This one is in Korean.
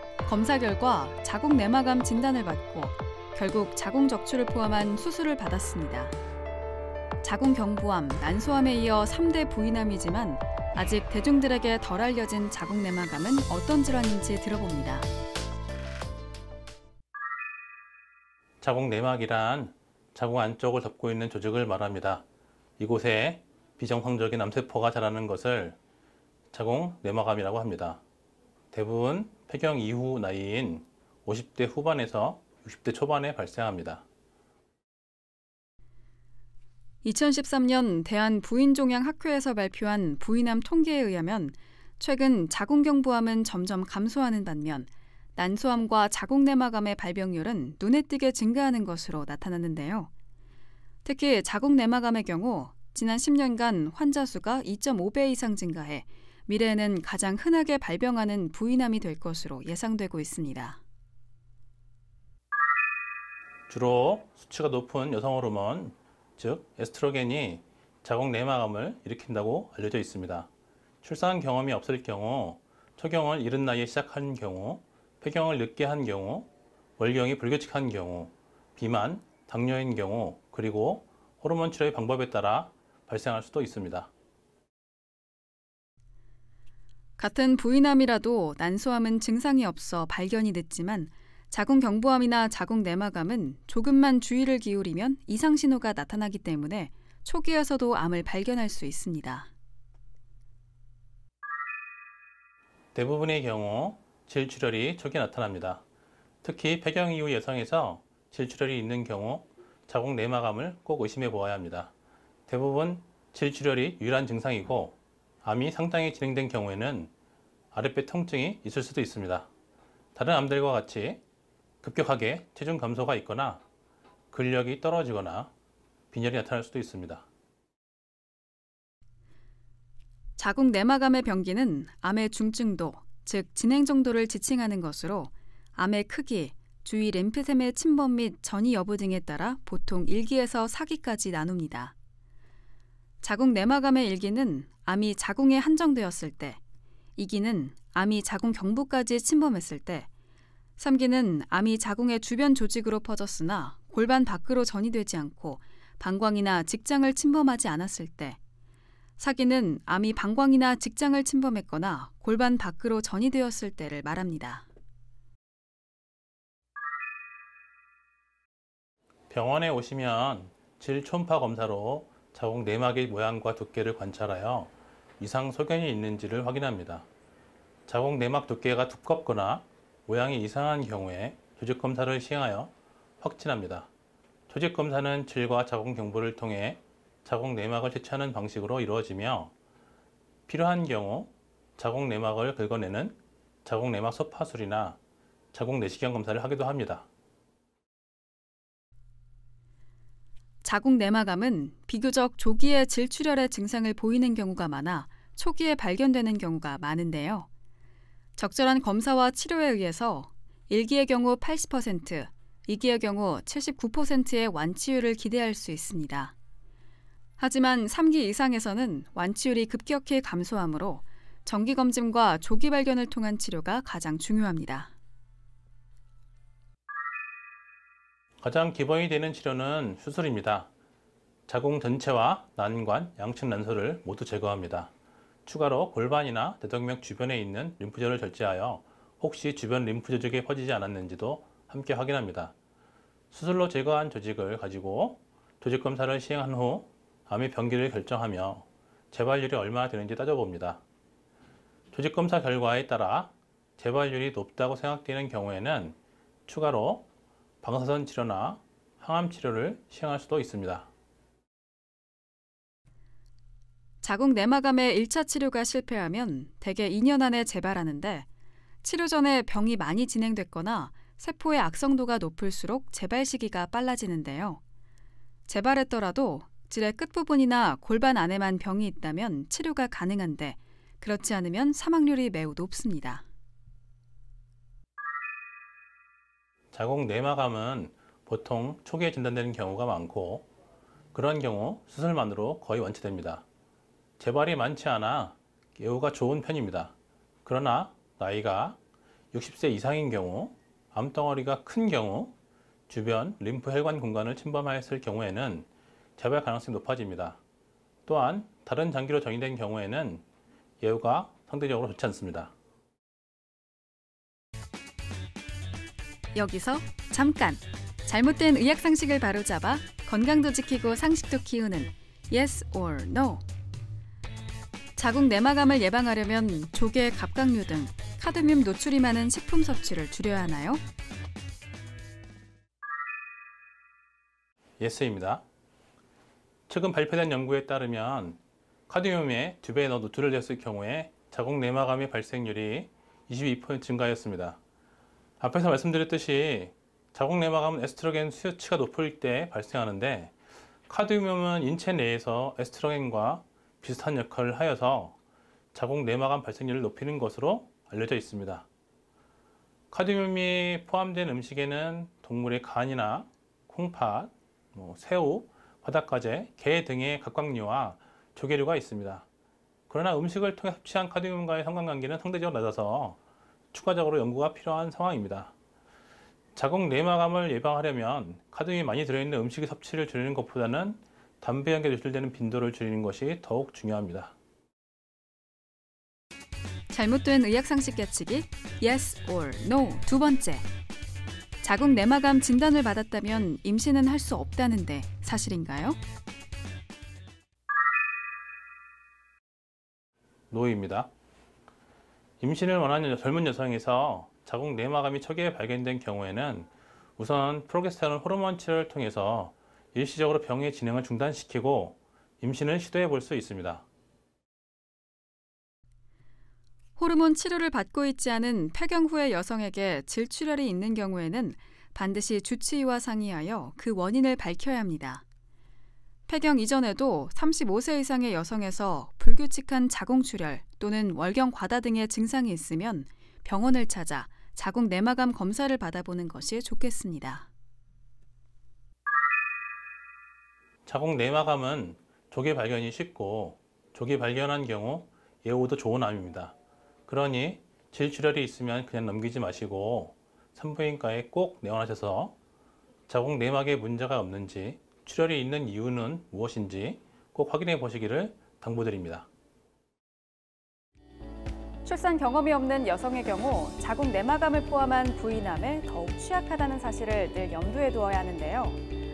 검사 결과 자궁 내막암 진단을 받고 결국 자궁 적출을 포함한 수술을 받았습니다. 자궁 경부암, 난소암에 이어 3대 부인암이지만 아직 대중들에게 덜 알려진 자궁 내막암은 어떤 질환인지 들어봅니다. 자궁 내막이란 자궁 안쪽을 덮고 있는 조직을 말합니다. 이곳에 비정상적인 암세포가 자라는 것을 자궁 내막암이라고 합니다. 대부분 폐경 이후 나이인 50대 후반에서 60대 초반에 발생합니다. 2013년 대한 부인종양학회에서 발표한 부인암 통계에 의하면 최근 자궁경부암은 점점 감소하는 반면 난소암과 자궁내막암의 발병률은 눈에 띄게 증가하는 것으로 나타났는데요. 특히 자궁내막암의 경우 지난 10년간 환자 수가 2.5배 이상 증가해 미래에는 가장 흔하게 발병하는 부인암이 될 것으로 예상되고 있습니다. 주로 수치가 높은 여성 호르몬, 즉 에스트로겐이 자궁 내막암을 일으킨다고 알려져 있습니다. 출산 경험이 없을 경우, 초경을 이른 나이에 시작한 경우, 폐경을 늦게 한 경우, 월경이 불규칙한 경우, 비만, 당뇨인 경우, 그리고 호르몬 치료의 방법에 따라 발생할 수도 있습니다. 같은 부인암이라도 난소암은 증상이 없어 발견이 늦지만 자궁 경부암이나 자궁 내막암은 조금만 주의를 기울이면 이상 신호가 나타나기 때문에 초기에서도 암을 발견할 수 있습니다. 대부분의 경우 질출혈이 초기 나타납니다. 특히 폐경 이후 여성에서 질출혈이 있는 경우 자궁 내막암을 꼭 의심해 보아야 합니다. 대부분 질출혈이 유일한 증상이고 암이 상당히 진행된 경우에는 아랫배 통증이 있을 수도 있습니다. 다른 암들과 같이 급격하게 체중 감소가 있거나 근력이 떨어지거나 빈혈이 나타날 수도 있습니다. 자궁 내막암의 병기는 암의 중증도, 즉 진행 정도를 지칭하는 것으로 암의 크기, 주위 림프샘의 침범 및 전이 여부 등에 따라 보통 1기에서 4기까지 나눕니다. 자궁 내막암의 1기는 암이 자궁에 한정되었을 때, 2기는 암이 자궁 경부까지 침범했을 때, 3기는 암이 자궁의 주변 조직으로 퍼졌으나 골반 밖으로 전이되지 않고 방광이나 직장을 침범하지 않았을 때, 4기는 암이 방광이나 직장을 침범했거나 골반 밖으로 전이되었을 때를 말합니다. 병원에 오시면 질 초음파 검사로 자궁 내막의 모양과 두께를 관찰하여 이상 소견이 있는지를 확인합니다. 자궁 내막 두께가 두껍거나 모양이 이상한 경우에 조직 검사를 시행하여 확진합니다. 조직 검사는 질과 자궁 경부를 통해 자궁 내막을 채취하는 방식으로 이루어지며 필요한 경우 자궁 내막을 긁어내는 자궁 내막 소파술이나 자궁 내시경 검사를 하기도 합니다. 자궁 내막암은 비교적 조기에 질출혈의 증상을 보이는 경우가 많아 초기에 발견되는 경우가 많은데요. 적절한 검사와 치료에 의해서 1기의 경우 80%, 2기의 경우 79%의 완치율을 기대할 수 있습니다. 하지만 3기 이상에서는 완치율이 급격히 감소하므로 정기검진과 조기 발견을 통한 치료가 가장 중요합니다. 가장 기본이 되는 치료는 수술입니다. 자궁 전체와 난관, 양측 난소를 모두 제거합니다. 추가로 골반이나 대동맥 주변에 있는 림프절을 절제하여 혹시 주변 림프 조직에 퍼지지 않았는지도 함께 확인합니다. 수술로 제거한 조직을 가지고 조직 검사를 시행한 후 암의 병기를 결정하며 재발률이 얼마나 되는지 따져봅니다. 조직 검사 결과에 따라 재발률이 높다고 생각되는 경우에는 추가로 방사선 치료나 항암 치료를 시행할 수도 있습니다. 자궁 내막암의 1차 치료가 실패하면 대개 2년 안에 재발하는데 치료 전에 병이 많이 진행됐거나 세포의 악성도가 높을수록 재발 시기가 빨라지는데요. 재발했더라도 질의 끝부분이나 골반 안에만 병이 있다면 치료가 가능한데 그렇지 않으면 사망률이 매우 높습니다. 자궁 내막암은 보통 초기에 진단되는 경우가 많고 그런 경우 수술만으로 거의 완치됩니다. 재발이 많지 않아 예후가 좋은 편입니다. 그러나 나이가 60세 이상인 경우, 암덩어리가 큰 경우, 주변 림프 혈관 공간을 침범하였을 경우에는 재발 가능성이 높아집니다. 또한 다른 장기로 전이된 경우에는 예후가 상대적으로 좋지 않습니다. 여기서 잠깐 잘못된 의학 상식을 바로잡아 건강도 지키고 상식도 키우는 Yes or No. 자궁 내마감을 예방하려면 조개, 갑각류 등 카드뮴 노출이 많은 식품 섭취를 줄여야 하나요? 예스입니다. 최근 발표된 연구에 따르면 카드뮴에 두 배의 노출을 냈을 경우에 자궁 내마감의 발생률이 22% 증가했습니다. 앞에서 말씀드렸듯이 자궁 내마감은 에스트로겐 수치가 높을 때 발생하는데 카드뮴은 인체 내에서 에스트로겐과 비슷한 역할을 하여서 자궁 내마감 발생률을 높이는 것으로 알려져 있습니다. 카드뮴이 포함된 음식에는 동물의 간이나 콩팥, 뭐 새우, 바닷가재, 게 등의 각광류와 조개류가 있습니다. 그러나 음식을 통해 섭취한 카드뮴과의 상관관계는 상대적으로 낮아서 추가적으로 연구가 필요한 상황입니다. 자궁 내마감을 예방하려면 카드뮴이 많이 들어있는 음식 섭취를 줄이는 것보다는 담배 연기에 노출되는 빈도를 줄이는 것이 더욱 중요합니다. 잘못된 의학 상식 깨치기 Yes or No 두 번째 자궁 내마감 진단을 받았다면 임신은 할 수 없다는데 사실인가요? 노입니다. 임신을 원하는 젊은 여성에서 자궁 내마감이 초기에 발견된 경우에는 우선 프로게스테론 호르몬 치료를 통해서 일시적으로 병의 진행을 중단시키고 임신을 시도해 볼 수 있습니다. 호르몬 치료를 받고 있지 않은 폐경 후의 여성에게 질출혈이 있는 경우에는 반드시 주치의와 상의하여 그 원인을 밝혀야 합니다. 폐경 이전에도 35세 이상의 여성에서 불규칙한 자궁출혈 또는 월경 과다 등의 증상이 있으면 병원을 찾아 자궁 내마감 검사를 받아보는 것이 좋겠습니다. 자궁 내마감은 조기 발견이 쉽고 조기 발견한 경우 예후도 좋은 암입니다. 그러니 질출혈이 있으면 그냥 넘기지 마시고 산부인과에 꼭 내원하셔서 자궁 내막에 문제가 없는지 출혈이 있는 이유는 무엇인지 꼭 확인해 보시기를 당부드립니다. 출산 경험이 없는 여성의 경우 자궁 내마감을 포함한 부인암에 더욱 취약하다는 사실을 늘 염두에 두어야 하는데요.